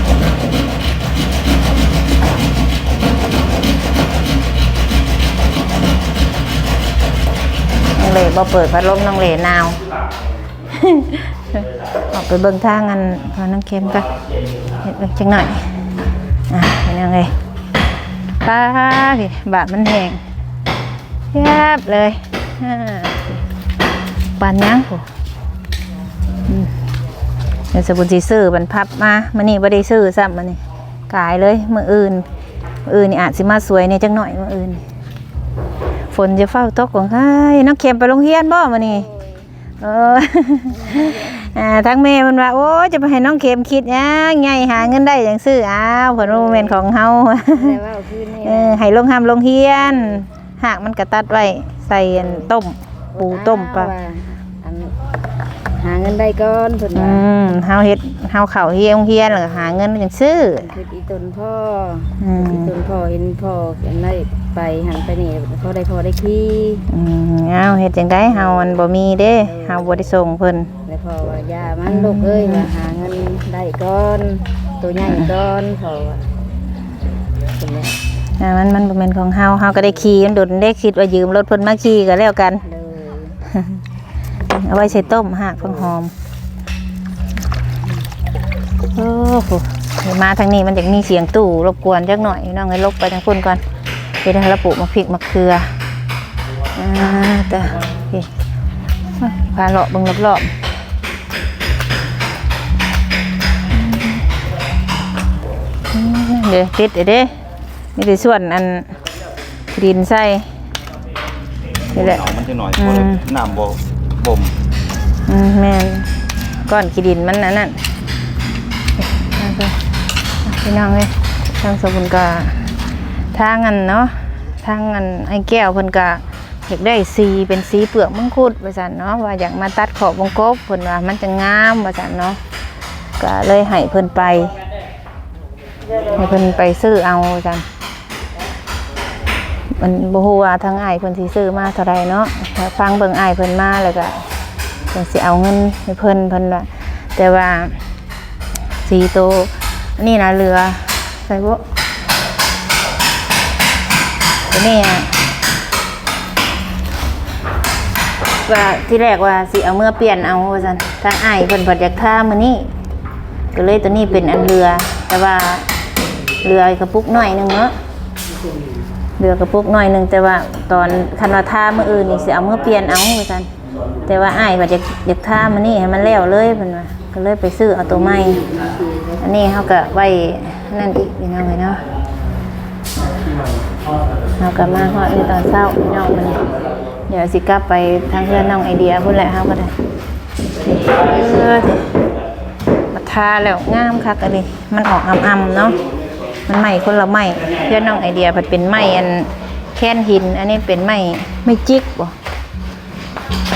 องเล่บ่เปิดพัดลมน้องเหล่หนาวออกไปเบิ่งทางอันพอน้องเค็มกันเห็ดเบิ่งจังหน่อยอะเป็นยังไงป้าดิบาดมันแห้งแยบเลยอ่าปานยังโหอืมเดี๋ยวสบุญสีซื้อบันพับมามันนี่บ่ได้ซื้อซ้ำมันนี่กายเลยมืออื่น มืออื่นนี่อาจสิมาสวยเนี่ยจังหน่อยมืออื่นนี่ นจะเฝ้าตกของใครน้องเข็มไปโรงเรียนบ่มานี่เอออ่าทั้งแม่เพิ่นว่าโอ้ยจะไปให้น้องเข็มคิดนะไงหาเงินได้อย่างซื้ออ้าวเพิ่นว่าบ่แม่นของเฮาแต่ว่าคืนนี้เออให้ลงห้ามลงเฮียนหากมันกระตัดไว้ใส่อันต้มปูต้มปลาว่าอัน หาเงินได้ก่อนเพิ่นอืว่ามเฮาเฮ็ดเฮาเข้าเฮียนเฮียนแล้วก็หาเงินจังซื้อคืออีตนพ่ออืมอีตนพ่อเห็นพ่อกันได้ไปหันไปนี่พ่อได้พ่อได้ขี้อืมเอาเฮ็ดจังได๋เฮามันบ่มีเด้เฮาบ่ได้ส่งเพิ่นแล้วพ่อว่าอย่ามันลูกเอ้ยว่าหาเงินได้ก่อนตัวใหญ่ก่อนพ่อว่าเพิ่นว่าอ่ามันมันบ่แม่นของเฮาเฮาก็ได้ขี่มันโดนได้คิดว่ายืมรถเพิ่นมาขี่ก็แล้วกัน เลย เอาไว้ใส่ต้มหากเพิ่งหอมโหมาทางนี้มันจะมีเสียงตู้รบกวนจักหน่อยน้องเลยลบไปทางคุณก่อนเดี๋ยวเราปลูกมะพริกมะเขืออ่าแต่นี่พาเลาะเบิ่งรอบๆอืมเดี๋ยวติดเดี๋ยวเด้นี่เป็นส่วนอันดินใส่นี่แหละเอามันจะหน่อยอืมเพราะน้ำบ่ บ่มอืมแม่นก้อนขี้ดินมันนั่นนั่นเอาเอาพี่น้องเลยทางสมุนกาทางอันเนาะทางอันไอ้แก้วเพิ่นกาอยากได้สีเป็นสีเปลือกมังคุดว่าซั่นเนาะว่าอยากมาตัดขอบวงกบเพิ่นว่ามันจะงามว่าซั่นเนาะก็เลยให้เพิ่นไปให้เพิ่นไปซื้อเอาว่าซั่น มันบ่ฮู้ว่าทางอ้ายเพิ่นสิซื้อมาเท่าใดเนาะถ้าฟังเบิ่งอ้ายเพิ่นมาแล้วก็เพิ่นสิเอาเงินให้เพิ่นเพิ่นว่าแต่ว่าสีโตวนี่นะเรือใส่บ่ตัวนี้อะว่าที่แรกว่าสิเอาเมื่อเปลี่ยนเอาว่าซั่นทางอ้ายเพิ่นพออยากท่ามื้อนี้ก็เลยตัวนี้เป็นอันเรือ แต่ว่าเรือกระปุกหน่อยหนึงเนาะ เรือกระปุกหน่อยหนึ่งแต่ว่าตอนคันว่าท่ามืออื่นนี่สิเอาเมื่อเปลี่ยนเอาว่าซั่นแต่ว่าอ้ายว่าจะอยากท่ามันนี่ให้มันแล้วเลยเพิ่นว่าก็เลยไปซื้อเอาตัวใหม่อันนี้เขาก็ไว้นั่นอีกพี่น้องเลยเนาะเราก็มาฮอดในตอนเช้าพี่น้องมันเดี๋ยวสิกลับไปทางเพื่อนน้องไอเดียพุ่นแหละเฮาก็ได้เออมาทาแล้วงามคักอันนี้มันออกอ่ำๆเนาะ มันใหมคนละใหมเพื่อนน้องไอเดียเพิ่นเป็นไม้อันแค่นหิน อันนี้เป็นไม้ไม่จิกบ่